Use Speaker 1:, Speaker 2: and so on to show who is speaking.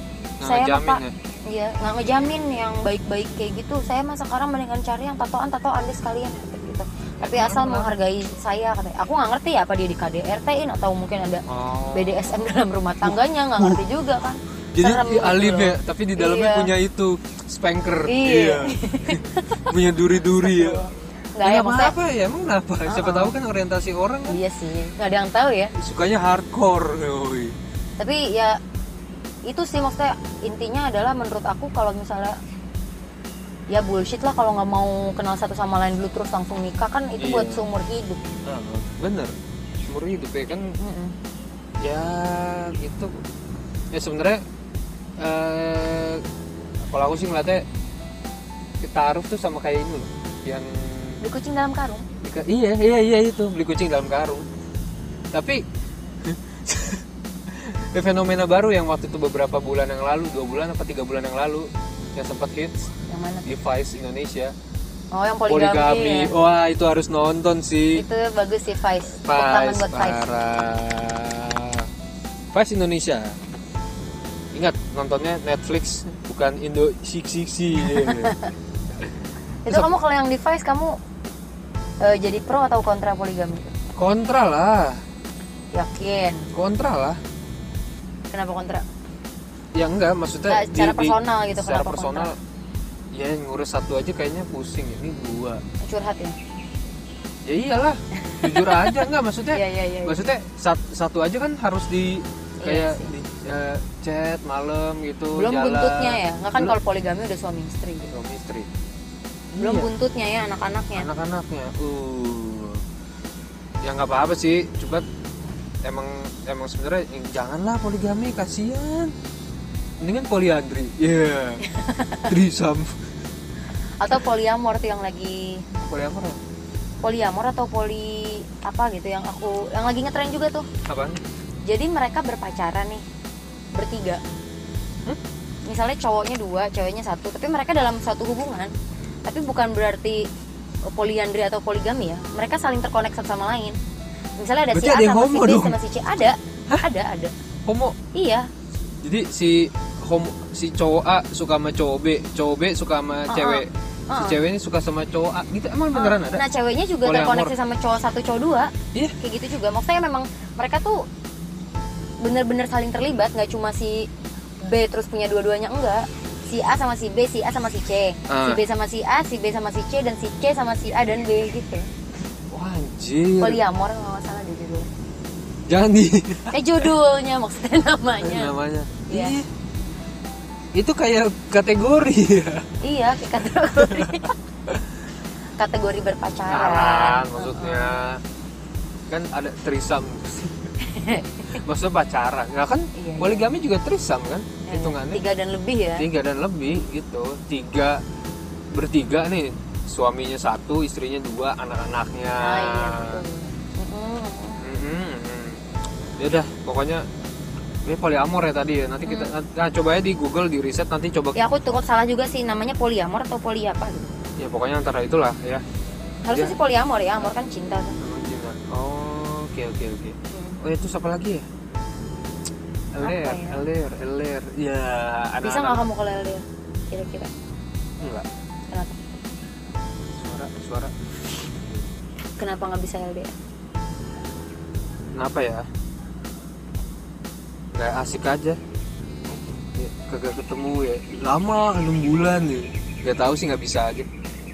Speaker 1: saya mah,
Speaker 2: jamin
Speaker 1: Pak.
Speaker 2: ya
Speaker 1: ya nggak ngejamin yang baik-baik kayak gitu saya mah sekarang mendingan cari yang tatoan tatoan deh sekalian kata gitu tapi
Speaker 2: Hmm.
Speaker 1: asal menghargai saya katanya aku nggak ngerti ya apa dia di KDRT in atau mungkin ada
Speaker 2: oh
Speaker 1: BDSM dalam rumah tangganya nggak ngerti juga kan
Speaker 2: jadi
Speaker 1: Serem
Speaker 2: i- alim
Speaker 1: gitu
Speaker 2: ya
Speaker 1: loh.
Speaker 2: tapi di dalamnya
Speaker 1: Iya.
Speaker 2: punya itu spanker
Speaker 1: Iya.
Speaker 2: punya duri-duri ya
Speaker 1: nggak ya
Speaker 2: emang
Speaker 1: maksudnya
Speaker 2: apa ya emang kenapa siapa tahu kan orientasi orang kan
Speaker 1: iya sih nggak ada yang tahu ya
Speaker 2: sukanya hardcore yoi.
Speaker 1: tapi ya itu sih maksudnya intinya adalah menurut aku kalau misalnya ya bullshit lah kalau nggak mau kenal satu sama lain dulu terus langsung nikah kan itu
Speaker 2: Iya.
Speaker 1: buat seumur hidup
Speaker 2: Ah, bener seumur hidup ya kan
Speaker 1: Mm-mm.
Speaker 2: ya gitu ya sebenarnya eh, kalau aku sih ngeliatnya taruh tuh sama kayak ini loh yang
Speaker 1: Beli kucing dalam karung
Speaker 2: dika- iya iya iya itu beli kucing dalam karung tapi ya, fenomena baru yang waktu itu beberapa bulan yang lalu dua bulan apa tiga bulan yang lalu yang sempat hits
Speaker 1: yang mana
Speaker 2: di Vice Indonesia
Speaker 1: oh yang poligami,
Speaker 2: poligami oh,
Speaker 1: ya.
Speaker 2: wah itu harus nonton sih
Speaker 1: itu bagus sih Vice Tepuk tangan
Speaker 2: Vice
Speaker 1: buat Vice
Speaker 2: parah. Vice Indonesia. Ingat nontonnya Netflix bukan Indo Sik Sik Sik.
Speaker 1: itu kamu kalau yang di Vice kamu eh, jadi pro atau kontra poligami
Speaker 2: kontra lah,
Speaker 1: yakin
Speaker 2: kontra lah.
Speaker 1: kenapa kontra
Speaker 2: ya enggak maksudnya
Speaker 1: Nah, secara personal gitu,
Speaker 2: secara
Speaker 1: kenapa
Speaker 2: personal ya ngurus satu aja kayaknya pusing ini dua
Speaker 1: curhat ya
Speaker 2: ya iyalah jujur aja enggak maksudnya
Speaker 1: Iya, iya, iya, iya.
Speaker 2: maksudnya sat- satu aja kan harus di
Speaker 1: Iya
Speaker 2: kayak
Speaker 1: sih.
Speaker 2: di eh, chat malam gitu
Speaker 1: belum
Speaker 2: jalan.
Speaker 1: buntutnya ya nggak kan
Speaker 2: Belum-
Speaker 1: kalau poligami udah suami istri gitu.
Speaker 2: suami istri
Speaker 1: belum
Speaker 2: Iya.
Speaker 1: buntutnya ya anak-anaknya
Speaker 2: anak-anaknya uh ya nggak apa-apa sih coba emang emang sebenarnya eh, janganlah poligami kasihan mendingan poliandri ya trisam
Speaker 1: atau poliamor tuh yang lagi
Speaker 2: poliamor
Speaker 1: poliamor atau poli apa gitu yang aku yang lagi ngetren juga tuh
Speaker 2: apa
Speaker 1: jadi mereka berpacaran nih bertiga
Speaker 2: Hmm?
Speaker 1: misalnya cowoknya dua ceweknya satu tapi mereka dalam satu hubungan tapi bukan berarti poliandri atau poligami ya mereka saling terkonek satu sama lain misalnya ada
Speaker 2: Berarti
Speaker 1: si A
Speaker 2: ada yang
Speaker 1: sama si
Speaker 2: homo
Speaker 1: B
Speaker 2: dong?
Speaker 1: sama si C ada ada ada
Speaker 2: homo
Speaker 1: iya
Speaker 2: jadi si homo si cowok A suka sama cowok B cowok B suka sama
Speaker 1: Uh-uh.
Speaker 2: cewek si
Speaker 1: Uh-uh.
Speaker 2: cewek ini suka sama cowok A gitu emang beneran ada
Speaker 1: nah ceweknya juga
Speaker 2: Poliamor.
Speaker 1: terkoneksi sama cowok satu cowok dua
Speaker 2: iya
Speaker 1: kayak gitu juga maksudnya memang mereka tuh bener-bener saling terlibat nggak cuma si B terus punya dua-duanya enggak si A sama si B si A sama si C si
Speaker 2: Ah.
Speaker 1: B sama si A si B sama si C dan si C sama si A dan B gitu
Speaker 2: wah anjir
Speaker 1: poliamor kalau nggak salah deh judul
Speaker 2: jangan di
Speaker 1: eh judulnya maksudnya namanya
Speaker 2: namanya
Speaker 1: Iya.
Speaker 2: Ih, itu kayak kategori ya
Speaker 1: iya kayak kategori kategori berpacaran
Speaker 2: pacaran maksudnya kan ada trisam maksudnya pacaran nah kan
Speaker 1: Iya, iya.
Speaker 2: poligami juga trisam kan
Speaker 1: Iya, iya.
Speaker 2: hitungannya
Speaker 1: tiga dan lebih ya
Speaker 2: tiga dan lebih gitu tiga bertiga nih suaminya satu istrinya dua anak-anaknya
Speaker 1: ah, iya betul Mm-mm.
Speaker 2: Mm-mm, mm. ya udah pokoknya ini poliamor ya tadi ya nanti kita nah, coba aja di Google di riset nanti coba
Speaker 1: Hmm. ya aku cukup salah juga sih namanya poliamor atau poli apa gitu
Speaker 2: ya pokoknya antara itulah ya
Speaker 1: harusnya
Speaker 2: Ya.
Speaker 1: sih poliamor ya amor kan cinta kan
Speaker 2: Emang gila. Oh, oke oke oke. Oh, itu siapa lagi ya?
Speaker 1: Apa
Speaker 2: LDR,
Speaker 1: ya?
Speaker 2: LDR, LDR. Ya, anak
Speaker 1: bisa nggak kamu kalau LDR kira-kira
Speaker 2: Enggak.
Speaker 1: kenapa
Speaker 2: Suara suara.
Speaker 1: kenapa nggak bisa LDR
Speaker 2: Kenapa ya? Enggak asik aja. Ya, kagak ketemu ya. Lama, 6 bulan ya. Gak tahu sih nggak bisa aja.